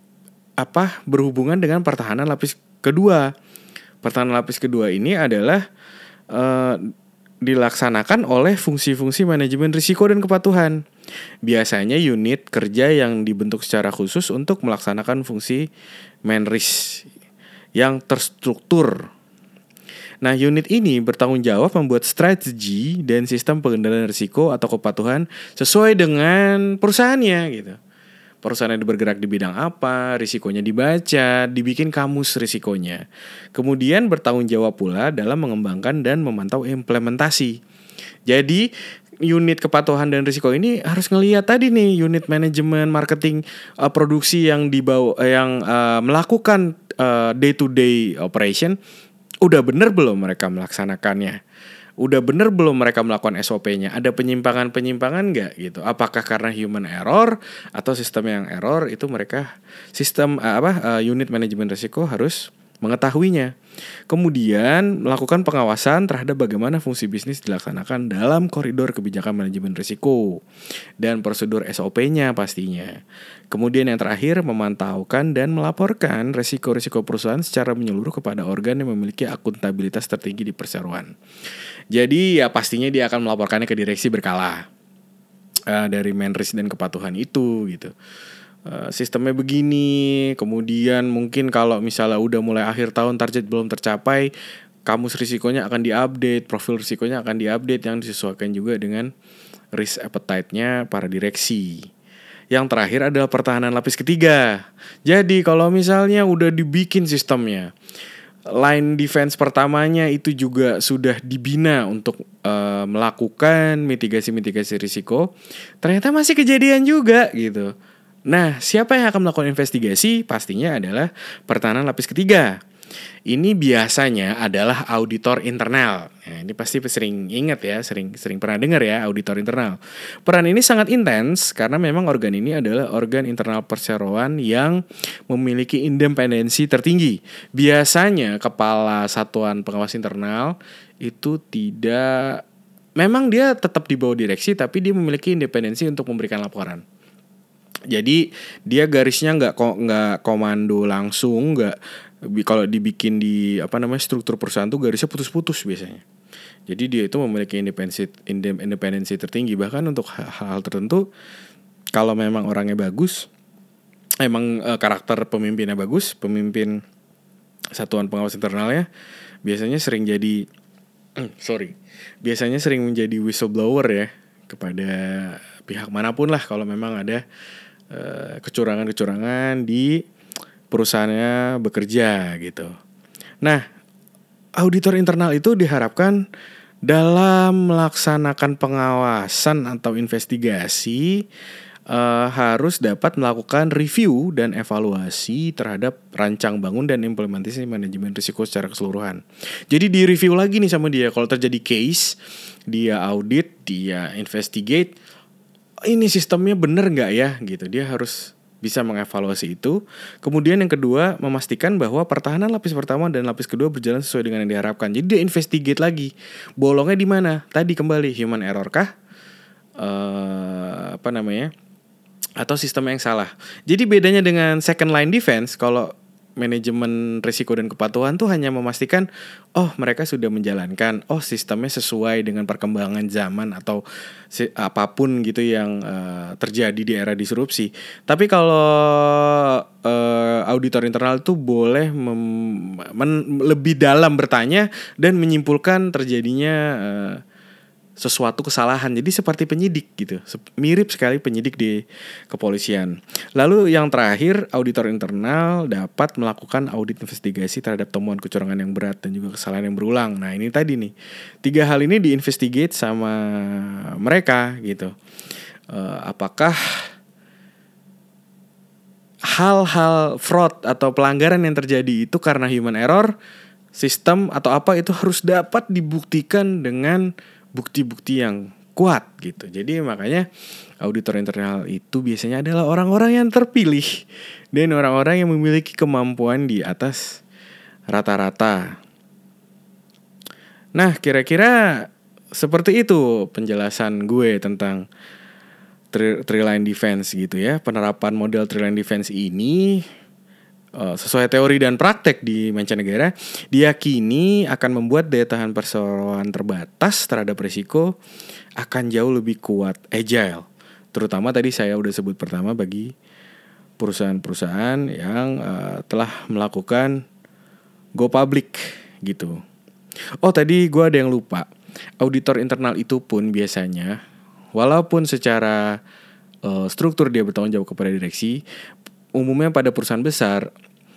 apa berhubungan dengan pertahanan lapis kedua pertahanan lapis kedua ini adalah uh, dilaksanakan oleh fungsi-fungsi manajemen risiko dan kepatuhan. Biasanya unit kerja yang dibentuk secara khusus untuk melaksanakan fungsi manris yang terstruktur. Nah, unit ini bertanggung jawab membuat strategi dan sistem pengendalian risiko atau kepatuhan sesuai dengan perusahaannya gitu perusahaan yang bergerak di bidang apa, risikonya dibaca, dibikin kamus risikonya. Kemudian bertanggung jawab pula dalam mengembangkan dan memantau implementasi. Jadi unit kepatuhan dan risiko ini harus ngelihat tadi nih unit manajemen marketing uh, produksi yang dibawa uh, yang uh, melakukan day to day operation udah bener belum mereka melaksanakannya udah bener belum mereka melakukan SOP-nya? Ada penyimpangan-penyimpangan nggak gitu? Apakah karena human error atau sistem yang error itu mereka sistem uh, apa uh, unit manajemen risiko harus mengetahuinya. Kemudian melakukan pengawasan terhadap bagaimana fungsi bisnis dilaksanakan dalam koridor kebijakan manajemen risiko dan prosedur SOP-nya pastinya. Kemudian yang terakhir memantaukan dan melaporkan risiko-risiko perusahaan secara menyeluruh kepada organ yang memiliki akuntabilitas tertinggi di perseroan. Jadi ya pastinya dia akan melaporkannya ke direksi berkala uh, dari Menris dan kepatuhan itu gitu. Eh, sistemnya begini kemudian mungkin kalau misalnya udah mulai akhir tahun target belum tercapai kamus risikonya akan diupdate profil risikonya akan diupdate yang disesuaikan juga dengan risk appetite-nya para direksi. Yang terakhir adalah pertahanan lapis ketiga. Jadi kalau misalnya udah dibikin sistemnya line defense pertamanya itu juga sudah dibina untuk uh, melakukan mitigasi-mitigasi risiko ternyata masih kejadian juga gitu Nah, siapa yang akan melakukan investigasi? Pastinya adalah pertahanan lapis ketiga. Ini biasanya adalah auditor internal. Nah, ini pasti sering ingat ya, sering sering pernah dengar ya auditor internal. Peran ini sangat intens karena memang organ ini adalah organ internal perseroan yang memiliki independensi tertinggi. Biasanya kepala satuan pengawas internal itu tidak memang dia tetap di bawah direksi tapi dia memiliki independensi untuk memberikan laporan. Jadi dia garisnya nggak nggak komando langsung, nggak kalau dibikin di apa namanya struktur perusahaan tuh garisnya putus-putus biasanya. Jadi dia itu memiliki independensi independensi tertinggi bahkan untuk hal-hal tertentu kalau memang orangnya bagus, emang uh, karakter pemimpinnya bagus, pemimpin satuan pengawas internalnya biasanya sering jadi sorry, biasanya sering menjadi whistleblower ya kepada pihak mana pun lah kalau memang ada kecurangan-kecurangan di perusahaannya bekerja gitu. Nah, auditor internal itu diharapkan dalam melaksanakan pengawasan atau investigasi uh, harus dapat melakukan review dan evaluasi terhadap rancang bangun dan implementasi manajemen risiko secara keseluruhan. Jadi di review lagi nih sama dia kalau terjadi case, dia audit, dia investigate, ini sistemnya bener nggak ya gitu. Dia harus bisa mengevaluasi itu. Kemudian yang kedua, memastikan bahwa pertahanan lapis pertama dan lapis kedua berjalan sesuai dengan yang diharapkan. Jadi dia investigate lagi. Bolongnya di mana? Tadi kembali human error kah? Uh, apa namanya? Atau sistem yang salah. Jadi bedanya dengan second line defense kalau manajemen risiko dan kepatuhan tuh hanya memastikan oh mereka sudah menjalankan oh sistemnya sesuai dengan perkembangan zaman atau si, apa pun gitu yang uh, terjadi di era disrupsi. Tapi kalau uh, auditor internal itu boleh mem, men, lebih dalam bertanya dan menyimpulkan terjadinya uh, sesuatu kesalahan. Jadi seperti penyidik gitu. Mirip sekali penyidik di kepolisian. Lalu yang terakhir, auditor internal dapat melakukan audit investigasi terhadap temuan kecurangan yang berat dan juga kesalahan yang berulang. Nah, ini tadi nih. Tiga hal ini diinvestigate sama mereka gitu. Uh, apakah hal-hal fraud atau pelanggaran yang terjadi itu karena human error, sistem atau apa itu harus dapat dibuktikan dengan bukti-bukti yang kuat gitu. Jadi makanya auditor internal itu biasanya adalah orang-orang yang terpilih dan orang-orang yang memiliki kemampuan di atas rata-rata. Nah, kira-kira seperti itu penjelasan gue tentang three line defense gitu ya. Penerapan model three defense ini sesuai teori dan praktek di mancanegara diyakini akan membuat daya tahan perseroan terbatas terhadap risiko akan jauh lebih kuat agile. Terutama tadi saya udah sebut pertama bagi perusahaan-perusahaan yang uh, telah melakukan go public gitu. Oh tadi gue ada yang lupa. Auditor internal itu pun biasanya walaupun secara uh, struktur dia bertanggung jawab kepada direksi umumnya pada perusahaan besar